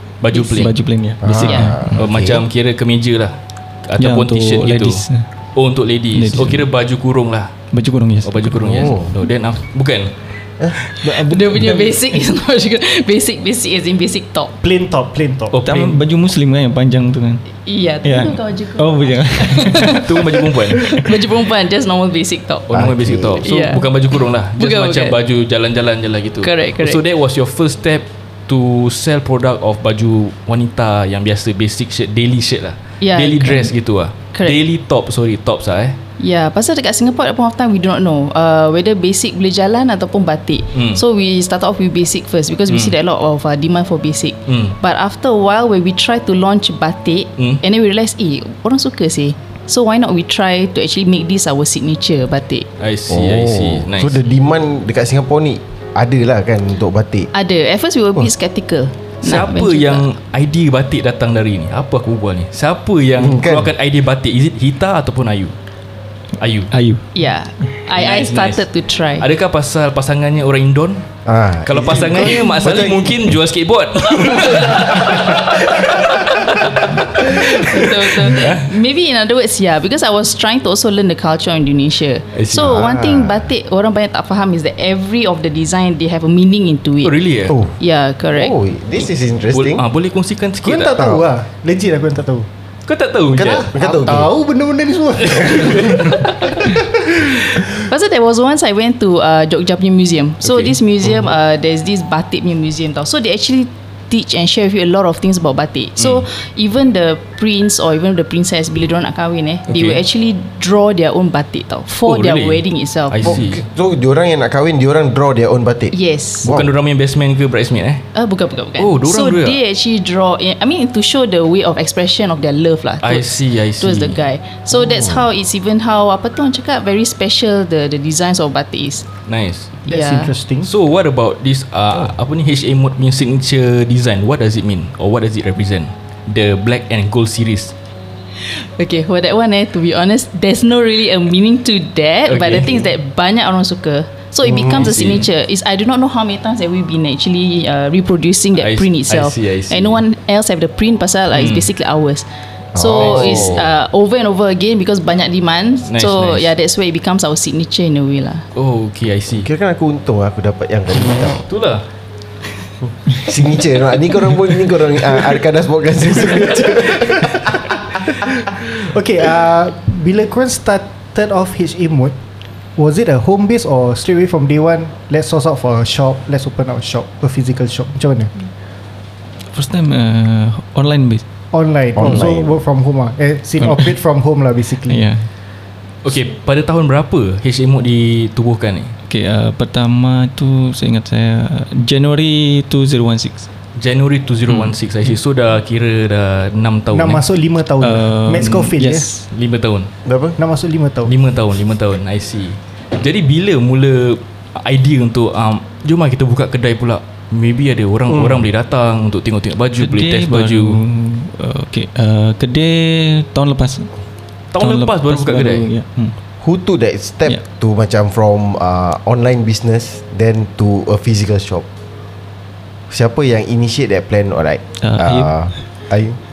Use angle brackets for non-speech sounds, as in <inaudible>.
Baju plain? Baju plain ya. Basic. Yeah. Oh, Macam kira kemeja lah Ataupun Ya, untuk t-shirt gitu ladies. Oh untuk ladies. Ladies. Oh kira baju kurung lah Baju kurung yes. Oh baju kurung yes Oh. no, Then af- Bukan <laughs> the punya basic is <laughs> not juga basic basic as in basic top. Plain top, plain top. Oh Tapi plain baju muslim kan yang panjang tu kan. Iya, tu Ya. kau juga. Oh, bukan. Itu baju perempuan Baju perempuan just normal basic top. Oh nama basic top So Yeah. bukan baju kurung lah Just Ya. Bukan, macam bukan. baju jalan-jalan je lah gitu Correct, correct. So that was your first step To sell product of baju wanita Yang biasa basic shirt Daily shirt lah Yeah, Daily Ya, dress correct. gitu lah Correct. Daily top sorry Tops lah eh Ya, yeah, pasal dekat Singapore at that point of time we do not know uh, whether basic boleh jalan ataupun batik. Hmm. Mm. So we start off with basic first because we mm. see that a lot of uh, demand for basic. Hmm. Mm. But after a while when we try to launch batik Hmm. mm. and then we realise eh orang suka sih. So why not we try to actually make this our signature batik? I see I see Oh. Nice Oh. So the demand dekat Singapore ni ada lah kan untuk batik. Ada. At first we were a bit skeptical. Nak Siapa venture tak. yang idea batik datang dari ni? Apa aku buat ni? Siapa yang Hmm, kan? keluarkan idea batik? Is it Hita ataupun Ayu? Ayu. Ayu. Yeah. Ya, I Nice, I nice. started to try. Adakah pasal pasangannya orang Indon? Ah, Kalau pasangannya Mak Saleh Macam- mungkin jual skateboard. <laughs> betul betul. Eh? Maybe in other words, yeah, because I was trying to also learn the culture of Indonesia. I see. Ah. So one thing batik orang banyak tak faham is that every of the design they have a meaning into it. oh really eh? Oh, Yeah, correct. oh, this is Bol- interesting. ah, boleh kongsikan Kau sikit tak tak? tahu lah. Legit aku yang tak tahu. Kau tak tahu je? Kenapa? Kau tahu tu? Tahu benda-benda ni semua. Pasal there was once I went to uh, Jogja punya museum. So Okay. Mm. okay. this museum, uh, there's this batik punya museum tau. So they actually teach and share with you a lot of things about Mm. batik. So even the prince or even the princess bila diorang nak kahwin eh, okay. Okay. they will actually draw their own batik tau Oh, for their really? wedding itself. I see. Oh, So diorang yang nak kahwin Diorang draw their own batik Yes. Bukan wow. orang main basement ke bridesmaid eh? Uh, bukan, bukan, bukan. Oh, dorang so dia? they actually draw. In, I mean, to show the way of expression of their love lah. I see, I see. Towards the guy. So oh. that's how it's even how apa tu orang cakap very special the the designs of batik is. Nice. That's Yeah. interesting. So what about this uh, apa ni HA mode punya signature design? What does it mean or what does it represent? The black and gold series. Okay, for that one eh, to be honest, there's no really a meaning to that. Okay. But Okay. Hmm, the thing is that banyak orang suka. So it becomes a see. signature. Is I do not know how many times that we've been actually uh, reproducing that I s- print I itself. see, I see. Hmm. And no one else have the print pasal uh, it's basically ours. So Oh. it's uh, over and over again because banyak demand. Nice, so nice. yeah, that's where it becomes our signature in a way lah. Oh, okay, I see. Kira kan aku untung aku dapat yang kau minta. Itulah. Signature no? Ni korang pun Ni korang uh, Arkadas Podcast Signature Okay, uh, bila korang started off HA mode, was it a home base or straight away from day one, let's source out for a shop, let's open up a shop, a physical shop? Macam mana? First time uh, online based. Online. Oh, so Online. work from home lah. Eh, sin operate from home lah basically. Yeah. Okay, pada tahun berapa HA mode ditubuhkan ni? Okay, uh, pertama tu saya ingat saya uh, January 2016. Januari 2016 hmm. I see. So dah kira dah 6 tahun. Nak eh? masuk 5 tahun. Uh, Max Caulfield yes. yes. 5 tahun. Berapa? Nak masuk 5 tahun. 5 tahun, 5 tahun. I see. Jadi bila mula idea untuk um, jom lah kita buka kedai pula. Maybe ada orang hmm. orang boleh datang untuk tengok-tengok baju, boleh test baju. uh, okay, uh, kedai tahun lepas. Tahun, lepas, baru ya. buka kedai. Yeah. Hmm. Who took that step Yeah. yeah. to macam from uh, online business then to a physical shop? Siapa yang initiate that plan alright? Uh, Ayub. Ayu.